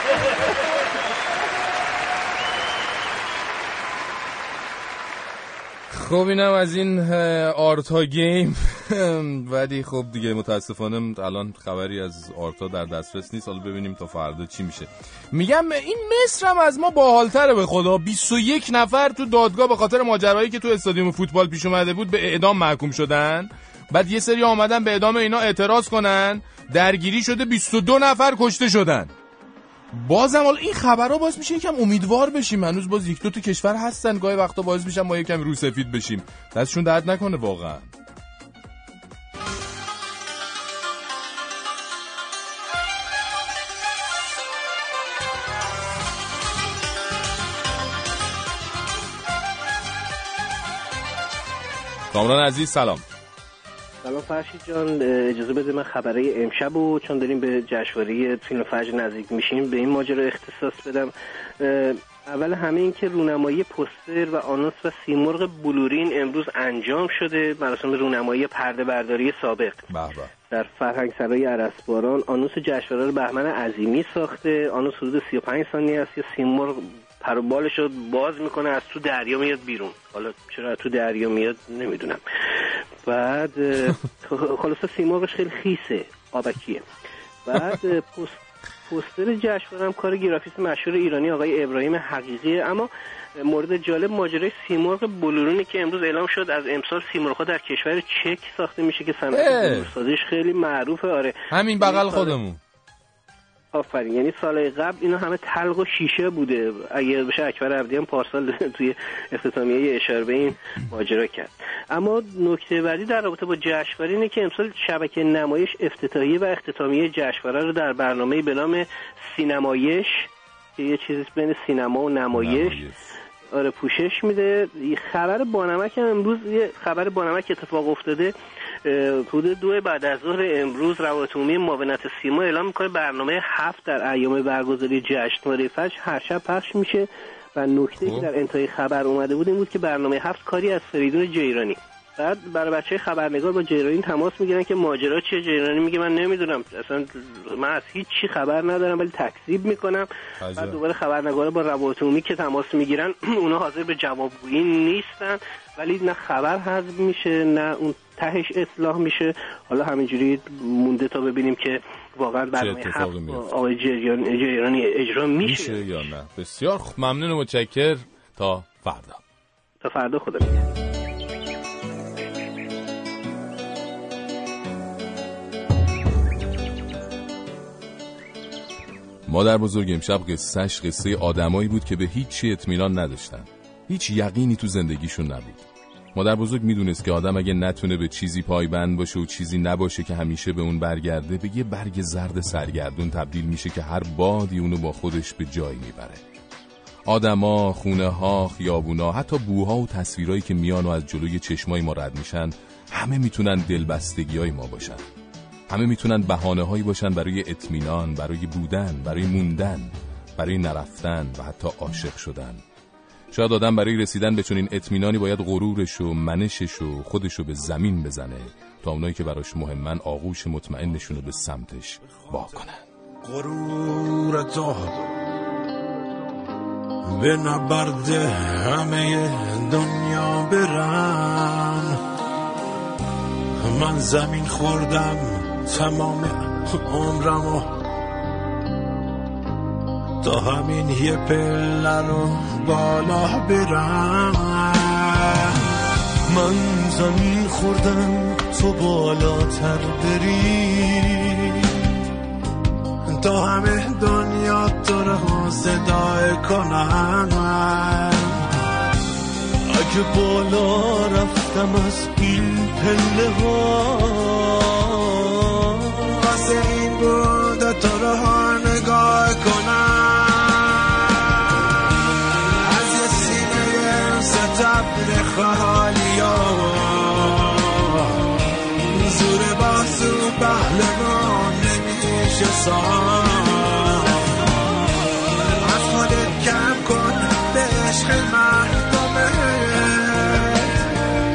خب اینم از این آرتا گیم. ولی خب دیگه متاسفانه الان خبری از آرتا در دسترس نیست. حالا ببینیم تا فردا چی میشه. میگم این مصر هم از ما باحالتره به خدا. 21 نفر تو دادگاه به خاطر ماجرایی که تو استادیوم فوتبال پیش اومده بود به اعدام محکوم شدن. بعد یه سری آمدن به اعدام اینا اعتراض کنن. درگیری شده 22 نفر کشته شدن. بازم حالا این خبرها باعث میشه یکم امیدوار بشیم. هنوز باز یک دو کشور هستن. گاهی وقتا باعث میشن ما یکم رو سفید بشیم. دستشون درد نکنه واقعا. کامران عزیز سلام. سلام فرشید جان اجازه بده من خبره امشب و چون داریم به جشنواره فیلم فجر نزدیک میشیم به این ماجرا اختصاص بدم. اول همه این که رونمایی پوستر و آنونس و سیمرغ بلورین امروز انجام شده مراسم رونمایی پرده برداری سابق. در فرهنگ سرای عرسباران آنوس جشنواره رو بهمن عظیمی ساخته. آنوس حدود 35 ثانیه است که سیمرغ پر و بالش رو باز می‌کنه از تو دریا میاد بیرون. حالا چرا تو دریا میاد نمی‌دونم. بعد خلاصه سیمرغش خیلی خیسه آبکیه. بعد پست پوستر جشنواره هم کار گرافیست مشهور ایرانی آقای ابراهیم حقیقیه. اما مورد جالب ماجرای سیمرغ بلورونی که امروز اعلام شد از امسال سیمرغ در کشور چک ساخته میشه که صنعت. بلورسازیش خیلی معروفه. آره. همین بغل خودمون. آفرین. یعنی سال قبل اینا همه تلق و شیشه بوده. اگه بشه اکبر عبدی هم پارسال توی اختتامیه اشاره به این ماجرا کرد. اما نکته بعدی در رابطه با جشنواره اینه که امسال شبکه نمایش افتتاحیه و اختتامیه جشنواره رو در برنامه به نام سینمایش که یه چیزی بین سینما و نمایش. آره پوشش میده. خبر بانمک هم امروز یه خبر بانمک اتفاق افتاده. حدود دو بعد از ظهر امروز روابط عمومی معاونت سیما اعلام می‌کنه برنامه هفت در ایام برگزاری جشنواره فجر هر شب پخش میشه. و نکته که در انتهای خبر اومده بود این بود که برنامه هفت کاری از فریدون جیرانی. بعد برای بچه خبرنگار با جیرانی تماس می‌گیرن که ماجرا چیه. جیرانی میگه من نمی‌دونم. اصلا من از هیچ چی خبر ندارم ولی تکذیب می‌کنم. بعد دوباره خبرنگارا با روابط عمومی که تماس می‌گیرن اونا حاضر به جوابگویی نیستن. ولی نه خبر حذف میشه نه اون تهش اصلاح میشه. حالا همینجوری مونده تا ببینیم که واقعا برنامه هفت. آقای جریان- جیرانی اجرا میشه. میشه یا نه؟ بسیار ممنون و متشکر. تا فردا. تا فردا خدا نگهدار. مادر بزرگ امشب قصهش قصه آدمایی بود که به هیچی اطمینان نداشتن. هیچ یقینی تو زندگیشون نبود. مادر بزرگ می‌دونست که آدم اگه نتونه به چیزی پایبند باشه و چیزی نباشه که همیشه به اون برگرده به یه برگ زرد سرگردون تبدیل میشه که هر بادی اونو با خودش به جایی می‌بره. آدما، خونه ها، خیابونا، حتی بوها و تصویرایی که میان و از جلوی چشمای ما رد میشن همه می‌تونن دلبستگی های ما باشن. همه می‌تونن بهانه هایی باشن برای اطمینان، برای بودن، برای موندن، برای نرفتن و حتی عاشق شدن. شاید آدم برای رسیدن به چنین اطمینانی باید غرورش و منشش و خودش رو به زمین بزنه تا اونایی که براش مهمن آغوش مطمئنشون رو به سمتش وا کنن. غرور تو به نبرد همه دنیا برم من زمین خوردم تمام عمرم و تا همین یه پله رو بالا برم. من زمین خوردم تو بالاتر بری. تا همه دنیا تو رو صدای کنم. اگه بالا رفتم از این پله ها بود تو رو نگاه کنم. از یه سینه ستبر خالی ها زور بازو پهلوان نمیشه سام از خودت کم کن به عشق مردمه